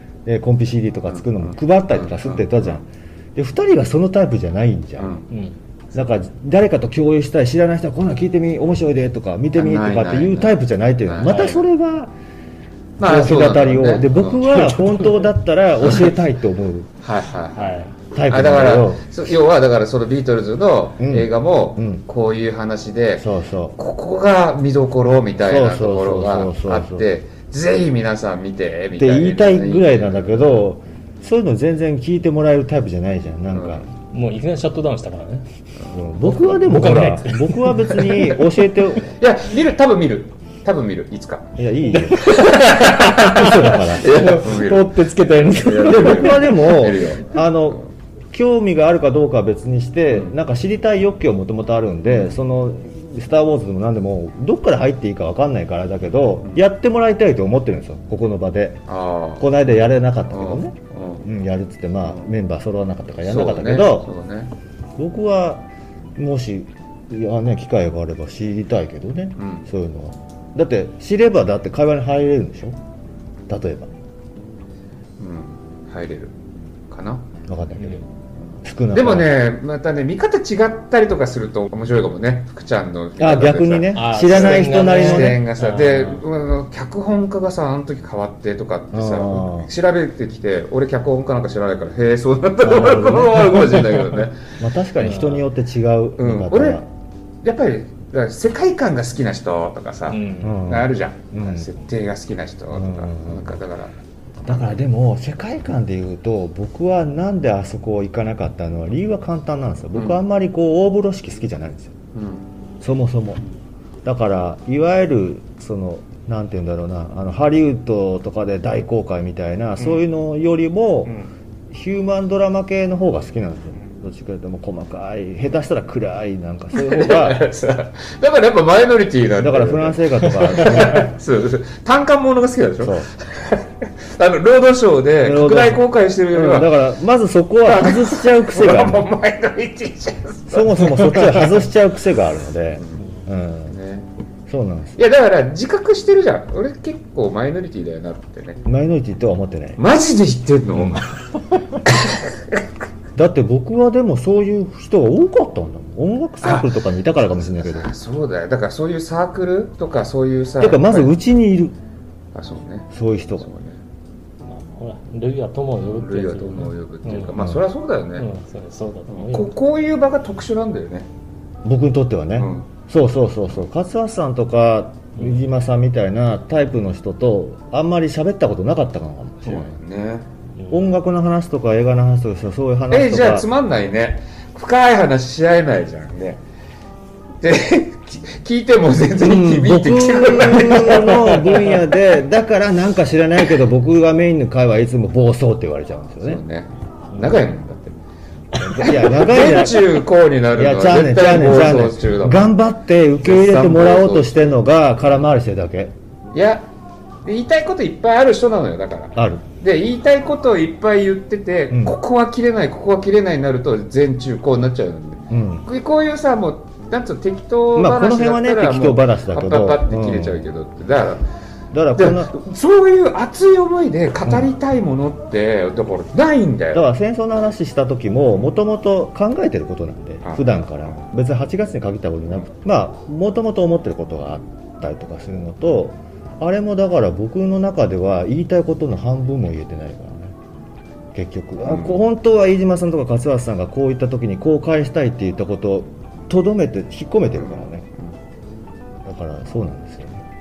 でコンピ CD とか作るのも配ったりとかするって言ったじゃんで2人がそのタイプじゃないんじゃ、うんんううんだから誰かと共有したい知らない人はこんなん聞いてみ面白いでとか見てみとないかっていうタイプじゃないというないまたそれがまあその日語りそうなんだよをねで僕は本当だったら教えたいと思うはいはいはいタイプなあんだだかけらどそ要はだからそのビートルズのうん映画もうんこういう話で、そうそうここが見どころみたいなとこそうろそうそうがあそうそうってぜひ皆さん見てみったていな言いたいぐらいなんだけどそういうの全然聞いてもらえるタイプじゃないじゃんなんか、もういきなりシャットダウンしたから ねうん僕はでもほ僕はら僕は別に教えていや見る多分見る多分見るいつかいやいい よ嘘だからいや見る取ってつけたようにいやで僕はで見るよもあの興味があるかどうかは別にして、なんか知りたい欲求はもともとあるんで、その「スター・ウォーズ」でも何でもどっから入っていいか分かんないからだけど、やってもらいたいと思ってるんですよここの場でああこの間やれなかったけうどんね、うんうん、やるっつってまあメンバー揃わなかったからやらなかったけそど、うねそうね僕はもしいや、ね、機会があれば知りたいけどね、うんそういうのはだって知ればだって会話に入れるんでしょ例えばうん入れるかな分かんないけど、少なくでもねまたね見方違ったりとかすると面白いかもね福ちゃんの見方あでさ逆にねあー知らない人なり視の点ねがさあーでうん脚本家がさあの時変わってとかってさあー調べてきて俺脚本家なんか知らないからへえそうなんだと思うこともあるかもしれないけど ね、まあ、確かに人によって違うう見ん、方俺が、やっぱりだから世界観が好きな人とかさ、うんうんあるじゃん、うん設定が好きな人とか、うんなんかだからだからでも世界観でいうと僕はなんであそこ行かなかったのは理由は簡単なんですよ僕うんあんまりこう大風呂敷好きじゃないんですようんそもそもだからいわゆるそのなんて言うんだろうなあのハリウッドとかで大公開みたいな、そういうのよりも、ヒューマンドラマ系の方が好きなんですよどっちかというともう細かい下手したら暗いなんかそう いう方だかがら さだからやっぱマイノリティなんだだかよねらフランス映画とか そうそう単管ものが好きなんでしょそうあの労働省で労拡働大公開してるよりは、うんだからまずそこは外しちゃう癖 があるもうマイノリティじゃんそもそもそっちは外しちゃう癖があるので、うん、ねそうなんですいやだから自覚してるじゃん俺結構マイノリティだよなってねマイノリティとは思ってないマジで言ってんの、だって僕はでもそういう人が多かったんだもん音楽サークルとかにいたからかもしれないけどあそうだよだからそういうサークルとかそういうさてかまずやっぱうちにいるりあそうねそういう人そがうねほらルイは友を呼ぶって類やはつ友を呼ぶっていうか、うまあそりゃそうだよね、んうんそうそうだと思うこよこういう場が特殊なんだよね僕にとってはね、うんそうそうそうそう勝橋さんとか飯島さんみたいなタイプの人とあんまり喋ったことなかったかもしそうれなだいよね音楽の話とか映画の話とかそういう話とかえじゃあつまんないね深い話し合えないじゃんねで聞いても全然うん響い僕てきてくれない、の分野でだからなんか知らないけど僕がメインの会はいつも暴走って言われちゃうんですよそうねね長いもんだっていや長い じゃない全中高になるいのやはちゃうね絶んちゃ対うねんちゃう暴ね走中だんもん頑張って受け入れてもらおうとしてんのが空回りしてるだけいや言いたいこといっぱいある人なのよだからあるで言いたいことをいっぱい言ってて、うんここは切れないここは切れないになると全中高になっちゃうんでうんここういうさもうなんつうの適当話だまあったらこの辺はねもう適当話だけどパッパッパって切れちゃうけどって、だからだかでらこんなだかもそういう熱い思いで語りたいものって、だからないんだよら戦争の話した時ももともと考えてることなんであ普段から別に8月に限ったことじゃなくまあもともと思ってることがあったりとかするのとあれもだから僕の中では言いたいことの半分も言えてないからね結局、あうんこ本当は飯島さんとか勝俣さんがこう言った時にこう返したいって言ったことをとどめて引っ込めてるからねだからそうなんですよね